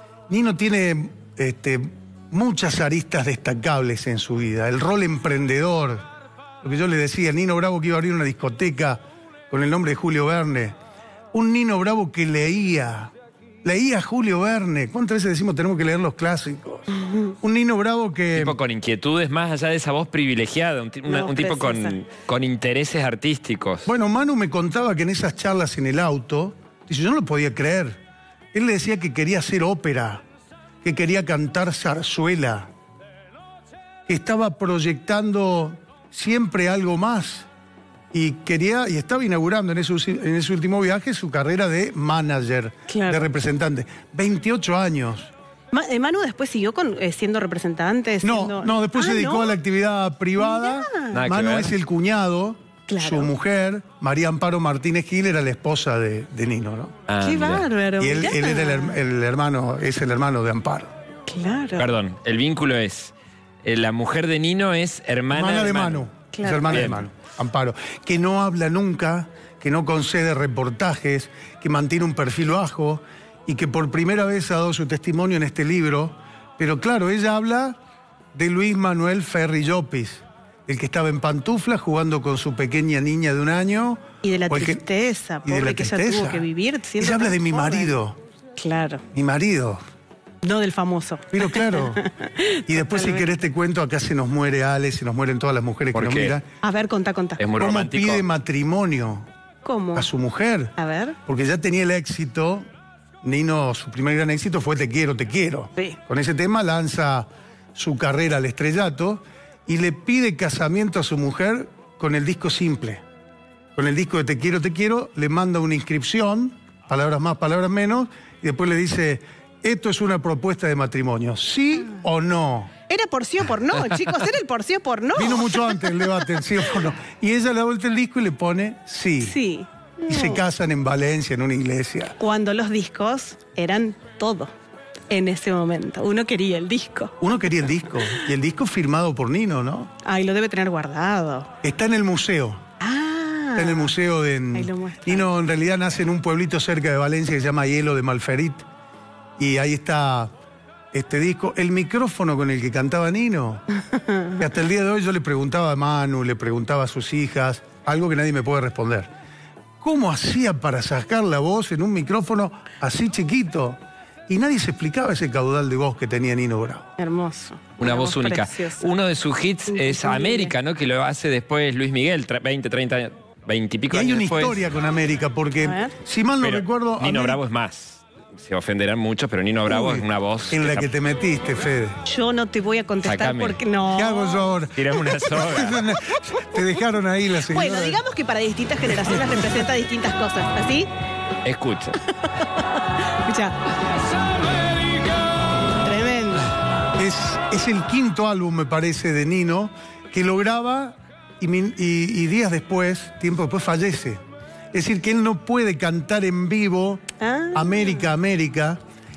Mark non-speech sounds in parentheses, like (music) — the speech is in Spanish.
Nino tiene este, muchas aristas destacables en su vida. El rol emprendedor, lo que yo le decía, Nino Bravo que iba a abrir una discoteca con el nombre de Julio Verne. Un Nino Bravo que leía, leía a Julio Verne. ¿Cuántas veces decimos tenemos que leer los clásicos? Un Nino Bravo que... tipo con inquietudes más allá de esa voz privilegiada, un, ti- una- No, un tipo con intereses artísticos. Bueno, Manu me contaba que en esas charlas en el auto, dice, yo no lo podía creer. Él le decía que quería hacer ópera, que quería cantar zarzuela, que estaba proyectando siempre algo más y quería y estaba inaugurando en ese, usi- en ese último viaje su carrera de manager, Claro. de representante. 28 años. Eh, Manu después siguió con, eh, siendo representante. No, siendo- no, después Ah, se dedicó ¿no? a la actividad privada. Manu es el cuñado, Claro. su mujer, María Amparo Martínez Gil, era la esposa de, de Nino, ¿no? Ah, Qué bárbaro. Y él, mirá. él era el, her- el hermano, es el hermano de Amparo. Claro. Perdón, el vínculo es, eh, la mujer de Nino es hermana, Hermana de Manu. Manu. Claro. Es hermana de. Manu, Amparo. Que no habla nunca, que no concede reportajes, que mantiene un perfil bajo y que por primera vez ha dado su testimonio en este libro. Pero claro, ella habla de Luis Manuel Ferri Llopis, el que estaba en pantuflas jugando con su pequeña niña de un año. Y de la que- tristeza, y de pobre, la que ella tristeza. tuvo que vivir siendo Ella habla de mi joven. marido, Claro. mi marido. No del famoso. Pero claro. (laughs) Y después, si querés, te cuento, acá se nos muere Ale, se nos mueren todas las mujeres que ¿Por nos qué? miran. A ver, contá, contá. Es muy ¿Cómo romántico. pide matrimonio ¿Cómo? a su mujer? A ver. Porque ya tenía el éxito. Nino, su primer gran éxito fue Te quiero, te quiero. Sí. Con ese tema lanza su carrera al estrellato y le pide casamiento a su mujer con el disco simple. Con el disco de Te quiero, te quiero, le manda una inscripción, palabras más, palabras menos, y después le dice, esto es una propuesta de matrimonio, ¿sí o no? Era por sí o por no, (laughs) chicos, era el por sí o por no. Vino mucho antes el debate, ¿sí o no? Y ella le da vuelta el disco y le pone sí. Sí. Y se casan en Valencia, en una iglesia. Cuando los discos eran todo en ese momento. Uno quería el disco. Uno quería el disco, y el disco firmado por Nino, ¿no? Ay, lo debe tener guardado. Está en el museo. Ah. Está en el museo de... Ahí lo muestra. Nino en realidad nace en un pueblito cerca de Valencia que se llama Hielo de Malferit. Y ahí está este disco. El micrófono con el que cantaba Nino. (laughs) que hasta el día de hoy yo le preguntaba a Manu, le preguntaba a sus hijas, algo que nadie me puede responder. ¿Cómo hacía para sacar la voz en un micrófono así chiquito? Y nadie se explicaba ese caudal de voz que tenía Nino Bravo. Hermoso. Una voz única. preciosa. Uno de sus hits es. América, ¿no? Que lo hace después Luis Miguel, tre- 20, 30 años, 20 y pico Y hay años una después. historia con América, porque si mal no Pero recuerdo. Nino América- Bravo es más. Se ofenderán muchos, pero Nino Bravo Uy, es una voz. En la que te metiste, Fede. Yo no te voy a contestar Sacame. porque no. ¿Qué hago yo ahora? Tirame una (laughs) soga. te dejaron ahí la señora. Bueno, digamos que para distintas generaciones representa distintas cosas. ¿Así? Escucha. (laughs) Escucha. Tremendo. Es, es el quinto álbum, me parece, de Nino, que lo graba y, min- y- y días después, tiempo después, fallece. Es decir, que él no puede cantar en vivo Ah. América, América,